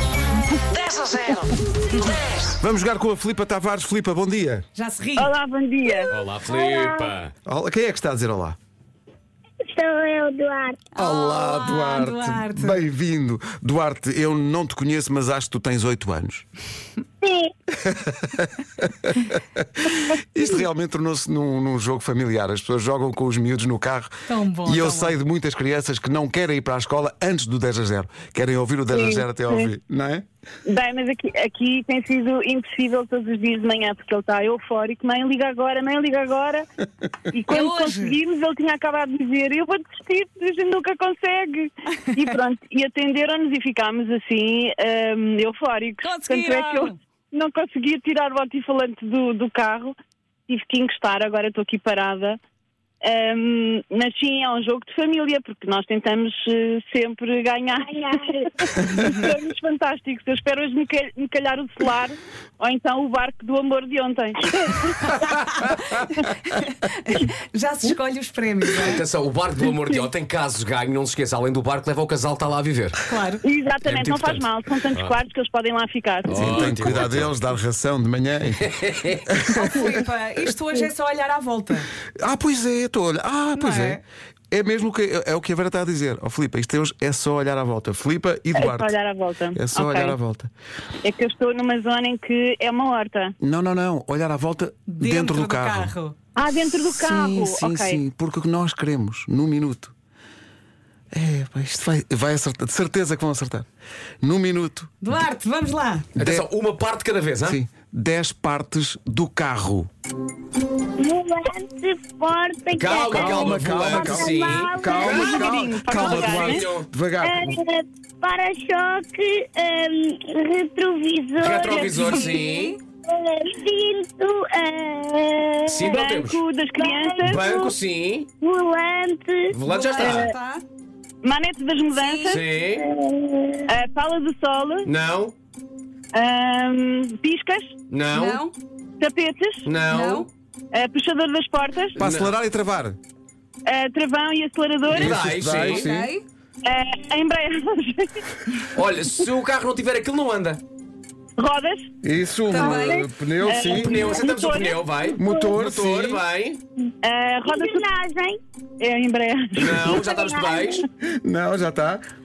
10 a 0. 10. Vamos jogar com a Filipa Tavares. Filipa, bom dia. Já se ri. Olá, bom dia. Olá, Filipa. Olá, Quem é que está a dizer olá? Sou eu, Duarte. Olá, Duarte. Duarte. Bem-vindo. Duarte, eu não te conheço, mas acho que tu tens 8 anos. Sim, Isto realmente tornou-se num, num jogo familiar. As pessoas jogam com os miúdos no carro. Tão bom, e eu tão sei de muitas crianças que não querem ir para a escola antes do 10 a 0. Querem ouvir o 10 a 0 até ao sim. ouvir, não é? Bem, mas aqui, aqui tem sido impossível todos os dias de manhã, porque ele está eufórico. Mãe, liga agora, mãe, liga agora. E quando É hoje. conseguimos, ele tinha acabado de dizer: Eu vou desistir, a gente nunca consegue. E pronto, e atenderam-nos e ficámos assim, hum, eufóricos. Tanto é que eu Conseguiram! não conseguia tirar o altifalante do, do carro, tive que encostar, agora estou aqui parada. Hum, mas sim, é um jogo de família, porque nós tentamos eh, sempre ganhar. ganhar. Estamos fantásticos. Eu espero hoje me cal- me calhar o celular ou então o barco do amor de ontem. Já Ah. se escolhe os prémios, não é? Atenção, o barco do amor de ontem, tem casos ganho, não se esqueça, além do barco, leva o casal que está lá a viver. Claro. É muito Ah. Exatamente, não faz importante. mal. São tantos quartos que eles podem lá ficar. Ótimo, Tem que cuidar ótimo. deles, dar ração de manhã. Oh, Filipa, isto hoje é só olhar à volta. Ah, pois é, estou a olhar. Ah, pois Não é. é. mesmo o que, é o que a Vera está a dizer. Ó, Filipa, isto hoje é só olhar à volta. Filipa e É só Duarte. olhar à volta. É só Ok. olhar à volta. É que eu estou numa zona em que é uma horta. Não, não, não. Olhar à volta dentro, Dentro, do carro. Ah, dentro do Sim, carro. sim, ok. sim. Porque o que nós queremos, num minuto. É, pá, isto vai, vai acertar. De certeza que vão acertar. Num minuto, Duarte, vamos lá. Atenção, uma parte cada vez, hã? sim. 10 partes do carro. Volante, é porta, Calma, cadeira, calma, calma, calma, porta, calma. sim. mala, calma, devagarinho, É pode calma, devagar, Duarte. hein? Devagar. eh, Para-choque, eh, retrovisor, Retrovisor, sim. eh, cinto, eh, Sim, não temos. Banco das crianças, Banco, sim. volante, Volante já está. Tá. manete das mudanças, Sim. a pala do sol, Não. ahm, piscas, Não. Não, tapetes, Não. não. ah, puxador das portas, Para acelerar e travar. ah, travão e acelerador, Isso. Esses Dai, pedais, sim. Ok. ah, a embreagem, Olha, se o carro não tiver aquilo, não anda. rodas, Isso, Também. eh, pneu, sim. Pneu, acertamos Tá É, o Motor. pneu, vai. Motor, Motor, sim. bem. ah, rodas engrenagem, É a embreagem. Não, já está nos pedais. Não, já está.